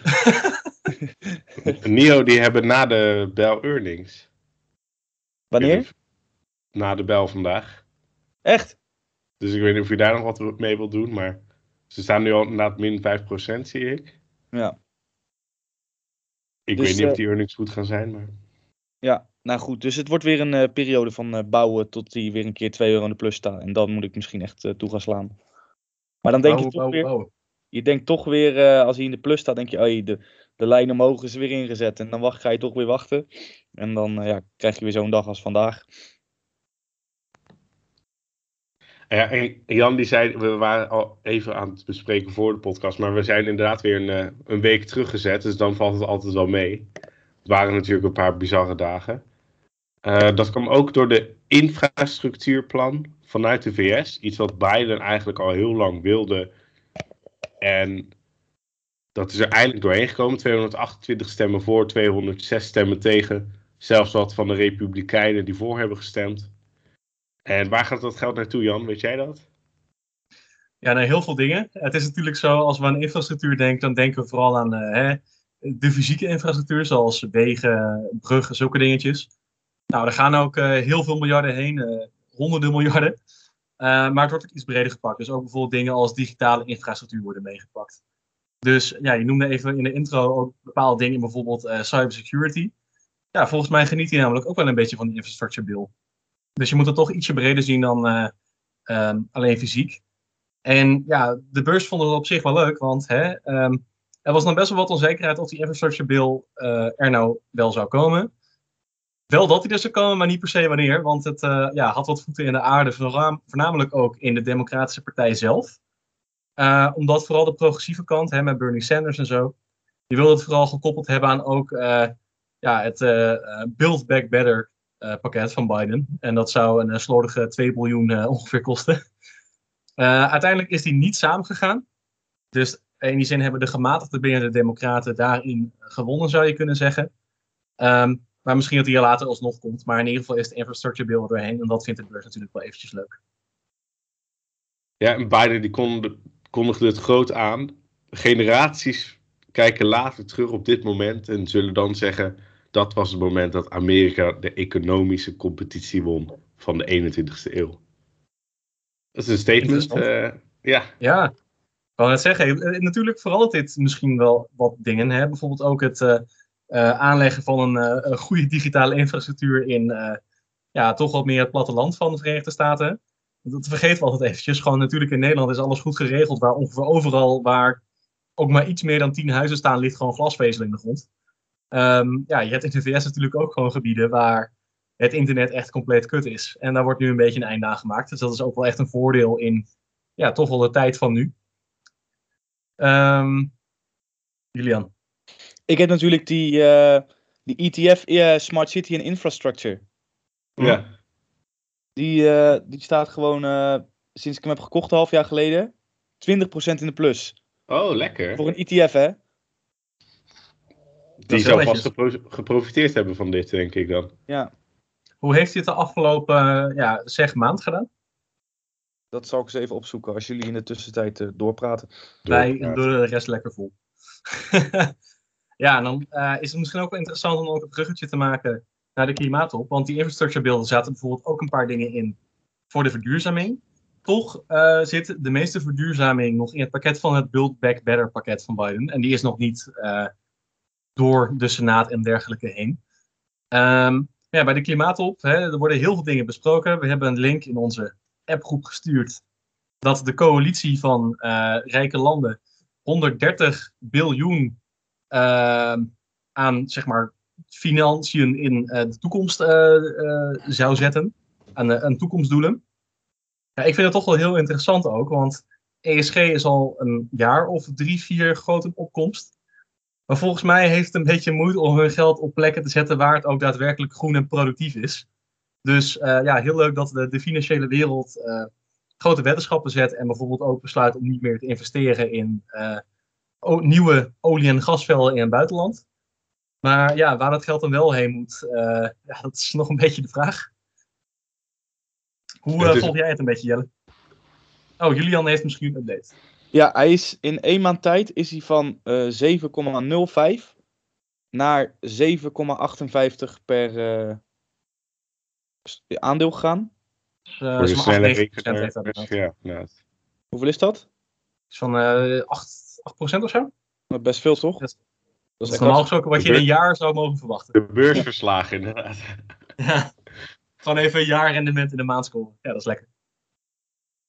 NIO, die hebben na de bel earnings. Wanneer? Na de bel vandaag. Echt? Dus ik weet niet of je daar nog wat mee wilt doen, maar ze staan nu al inderdaad min 5%, zie ik. Ja. Ik dus, weet niet uh, of die earnings goed gaan zijn, maar... Ja, nou goed. Dus het wordt weer een uh, periode van uh, bouwen tot die weer een keer 2 euro in de plus staat. En dan moet ik misschien echt toe gaan slaan. Maar dan denk bouwen, je toch bouwen, weer... Bouwen. Je denkt toch weer, als hij in de plus staat, denk je, oh, de, de lijn omhoog is weer ingezet. En dan wacht, ga je toch weer wachten. En dan ja, krijg je weer zo'n dag als vandaag. En Jan die zei, we waren al even aan het bespreken voor de podcast, maar we zijn inderdaad weer een, eh, een week teruggezet, dus dan valt het altijd wel mee. Het waren natuurlijk een paar bizarre dagen. Uh, dat kwam ook door de infrastructuurplan vanuit de VS. Iets wat Biden eigenlijk al heel lang wilde. En dat is er eindelijk doorheen gekomen. 228 stemmen voor, 206 stemmen tegen. Zelfs wat van de Republikeinen die voor hebben gestemd. En waar gaat dat geld naartoe, Jan? Weet jij dat? Ja, nou, heel veel dingen. Het is natuurlijk zo, als we aan infrastructuur denken, dan denken we vooral aan uh, hè, de fysieke infrastructuur, zoals wegen, bruggen, zulke dingetjes. Nou, er gaan ook uh, heel veel miljarden heen, uh, honderden miljarden. maar het wordt ook iets breder gepakt. Dus ook bijvoorbeeld dingen als digitale infrastructuur worden meegepakt. Dus ja, je noemde even in de intro ook bepaalde dingen, bijvoorbeeld cybersecurity. Ja, volgens mij geniet hij namelijk ook wel een beetje van die infrastructure bill. Dus je moet het toch ietsje breder zien dan uh, um, alleen fysiek. En ja, de beurs vond het op zich wel leuk, want hè, um, er was dan best wel wat onzekerheid of die infrastructure bill uh, er nou wel zou komen. wel dat hij er zou komen, maar niet per se wanneer. Want het uh, ja, had wat voeten in de aarde, voornamelijk ook in de Democratische Partij zelf. Uh, omdat vooral de progressieve kant, hè, met Bernie Sanders en zo, die wilde het vooral gekoppeld hebben aan ook uh, ja, het Build Back Better pakket van Biden. En dat zou een slordige 2 biljoen ongeveer kosten. uiteindelijk is die niet samengegaan. Dus in die zin hebben de gematigden binnen de Democraten daarin gewonnen, zou je kunnen zeggen. Um, maar misschien dat die er later alsnog komt. Maar in ieder geval is de infrastructure bill doorheen. En dat vindt de beurs natuurlijk wel eventjes leuk. Ja, en Biden die kondigde het groot aan. Generaties kijken later terug op dit moment en zullen dan zeggen... dat was het moment dat Amerika de economische competitie won van de 21ste eeuw. Dat is een statement. Uh, ja. ja, ik wou net zeggen. Eh, natuurlijk verandert dit misschien wel wat dingen. Hè? Bijvoorbeeld ook het... Uh, uh, aanleggen van een, goede digitale infrastructuur in ja, toch wat meer het platteland van de Verenigde Staten. Dat vergeten we altijd eventjes. Gewoon natuurlijk in Nederland is alles goed geregeld, waar ongeveer overal waar ook maar iets meer dan tien huizen staan, ligt gewoon glasvezel in de grond. Um, ja, je hebt in de VS natuurlijk ook gewoon gebieden waar het internet echt compleet kut is. En daar wordt nu een beetje een einde aan gemaakt. Dus dat is ook wel echt een voordeel in ja, toch wel de tijd van nu. Um, Julian. Ik heb natuurlijk die, uh, die ETF uh, Smart City en Infrastructure. Ja. Die, uh, die staat gewoon sinds ik hem heb gekocht een half jaar geleden 20% in de plus. Oh, lekker. Voor een ETF, hè? Die zou vast gepro geprofiteerd hebben van dit, denk ik dan. Ja. Hoe heeft hij het de afgelopen, ja, zeg, maand gedaan? Dat zal ik eens even opzoeken als jullie in de tussentijd doorpraten. Wij doen de rest lekker vol. Ja, en dan uh, is het misschien ook wel interessant om ook een bruggetje te maken naar de klimaatop. Want die infrastructure beelden zaten bijvoorbeeld ook een paar dingen in voor de verduurzaming. Toch uh, zit de meeste verduurzaming nog in het pakket van het Build Back Better pakket van Biden. En die is nog niet uh, door de Senaat en dergelijke heen. Um, ja, bij de klimaatop, hè, er worden heel veel dingen besproken. We hebben een link in onze appgroep gestuurd dat de coalitie van rijke landen 130 biljoen Ehm, aan zeg maar, financiën in eh, de toekomst eh, eh, zou zetten. Aan, aan toekomstdoelen. Ja, ik vind het toch wel heel interessant ook, want ESG is al een jaar of drie, vier grote opkomst. Maar volgens mij heeft het een beetje moeite om hun geld op plekken te zetten waar het ook daadwerkelijk groen en productief is. Dus ja, heel leuk dat de, de financiële wereld grote weddenschappen zet en bijvoorbeeld ook besluit om niet meer te investeren in nieuwe olie- en gasvelden in het buitenland. Maar ja, waar dat geld dan wel heen moet, ja, dat is nog een beetje de vraag. Hoe volg jij het een beetje, Jelle? Oh, Julian heeft misschien een update. Ja, hij is in één maand tijd is hij van uh, 7,05 naar 7,58 per aandeel gegaan. Dus, Voor de snelle ja, Hoeveel is dat? Is van 8, 8% of zo? Best veel, toch? Dat, dat is normaal gesproken wat je in een jaar zou mogen verwachten. De beursverslagen, inderdaad. ja. Gewoon even een jaar rendement in de maand scoren. Ja, dat is lekker.